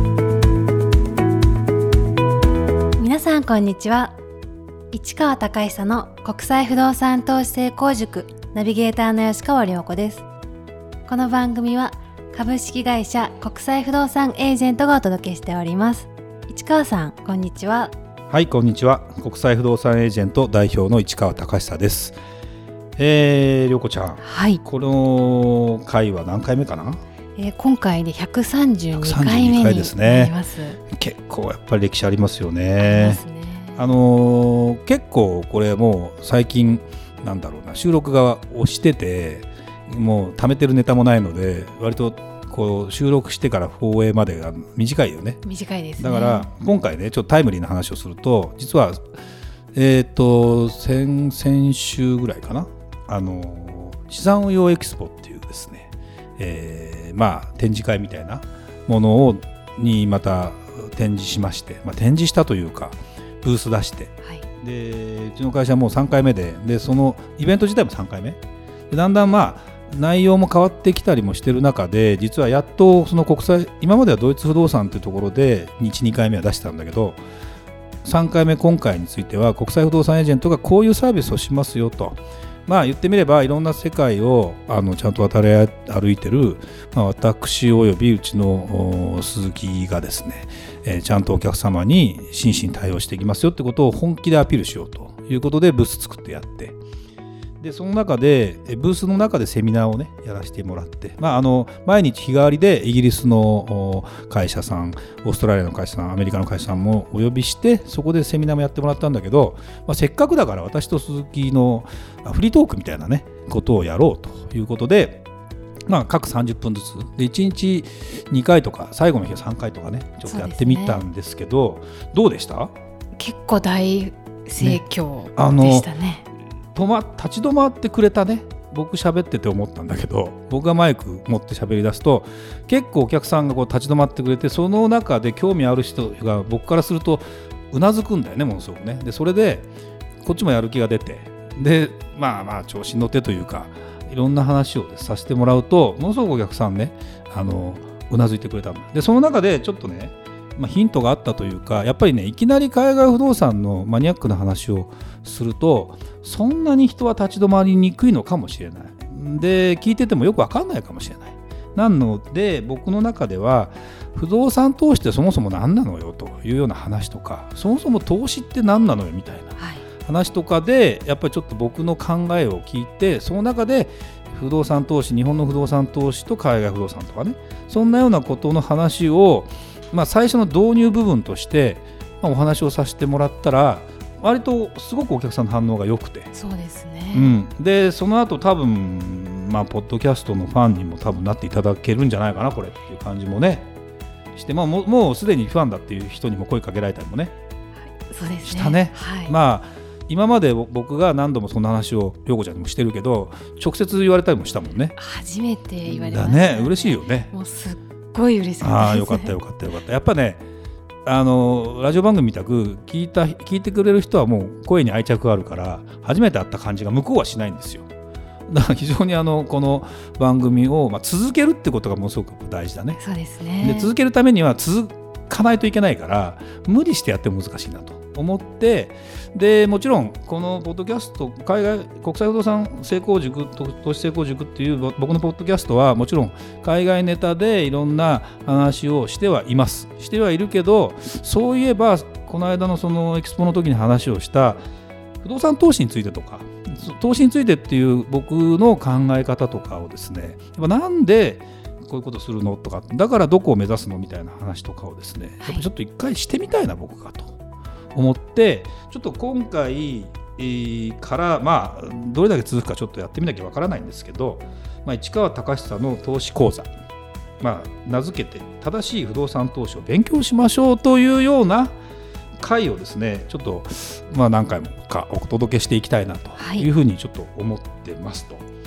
皆さんこんにちは。市川隆久の国際不動産投資成功塾ナビゲーターの吉川良子です。この番組は株式会社国際不動産エージェントがお届けしております。市川さんこんにちは。はいこんにちは。国際不動産エージェント代表の市川隆久ですえー、りょうこちゃん、はい、この回は何回目かな？えー、今回で132回目になります。ね。結構やっぱり歴史ありますよね。あ、ね、のー、結構これもう最近なんだろうな収録が押しててもう貯めてるネタもないので割とこう収録してから放映までが短いよね。短いです、ね、だから今回ねちょっとタイムリーな話をすると実はえっ、ー、と先々週ぐらいかな？あの資産運用エキスポっていうですね、えー、まあ展示会みたいなものをにまた展示しまして、まあ、展示したというかブース出して、はい、でうちの会社もう3回目ででそのイベント自体も3回目。でだんだんまあ内容も変わってきたりもしてる中で実はやっとその国際今まではドイツ不動産というところで12回目は出したんだけど3回目今回については国際不動産エージェントがこういうサービスをしますよとまあ言ってみればいろんな世界をあのちゃんと渡り歩いてる、まあ、私およびうちの鈴木がですね、えー、ちゃんとお客様に真摯に対応していきますよってことを本気でアピールしようということでブース作ってやってでその中でブースの中でセミナーをねやらせてもらって、まあ、あの毎日日替わりでイギリスの会社さんオーストラリアの会社さんアメリカの会社さんもお呼びしてそこでセミナーもやってもらったんだけど、まあ、せっかくだから私と鈴木のフリートークみたいなねことをやろうということでまあ、各30分ずつ。で1日2回とか最後の日は3回とかねちょっとやってみたんですけど、ね、どうでした？結構大盛況でしたね。ね止ま立ち止まってくれたね。僕喋ってて思ったんだけど僕がマイク持って喋り出すと結構お客さんがこう立ち止まってくれてその中で興味ある人が僕からするとうなずくんだよねものすごくね。でそれでこっちもやる気が出て。でまあまあ調子に乗ってというかいろんな話を、させてもらうとものすごくお客さんねあのうなずいてくれたでその中でちょっとねまあ、ヒントがあったというかやっぱりねいきなり海外不動産のマニアックな話をするとそんなに人は立ち止まりにくいのかもしれない。で聞いててもよく分かんないかもしれない。なので僕の中では不動産投資ってそもそも何なのよというような話とかそもそも投資って何なのよみたいな話とかでやっぱりちょっと僕の考えを聞いてその中で不動産投資日本の不動産投資と海外不動産とかねそんなようなことの話をまあ、最初の導入部分として、まあ、お話をさせてもらったら割とすごくお客さんの反応が良くて。そうですね、うん、でその後多分まあポッドキャストのファンにも多分なっていただけるんじゃないかなこれっていう感じもね。して、まあ、ももうすでにファンだっていう人にも声かけられたりもね、はい、そうですね。したね、はい、まあ今まで僕が何度もそんな話を陽子ちゃんにもしてるけど直接言われたりもしたもんね。初めて言われました。ね。嬉しいよね。もうすっごい嬉しいああよかったよかったよかった。やっぱねあのラジオ番組みたく聞いた聞いてくれる人はもう声に愛着があるから初めて会った感じが向こうはしないんですよ。だから非常にあのこの番組を、まあ、続けるってことがものすごく大事だね。そうですね。で続けるためには続かないといけないから無理してやっても難しいなと思ってでもちろんこのポッドキャスト海外国際不動産成功塾投資成功塾っていう僕のポッドキャストはもちろん海外ネタでいろんな話をしてはいます。してはいるけどそういえばこの間のそのエキスポの時に話をした不動産投資についてとか投資についてっていう僕の考え方とかをですねやっぱなんでこういうことするの？とかだからどこを目指すの？みたいな話とかをですねやっぱちょっと一回してみたいな僕がと思ってちょっと今回からまあどれだけ続くかちょっとやってみなきゃわからないんですけど、まあ、市川隆久の投資講座、まあ、名付けて正しい不動産投資を勉強しましょうというような回をですねちょっとまあ何回もかお届けしていきたいなとい。うふうにちょっと思ってますと。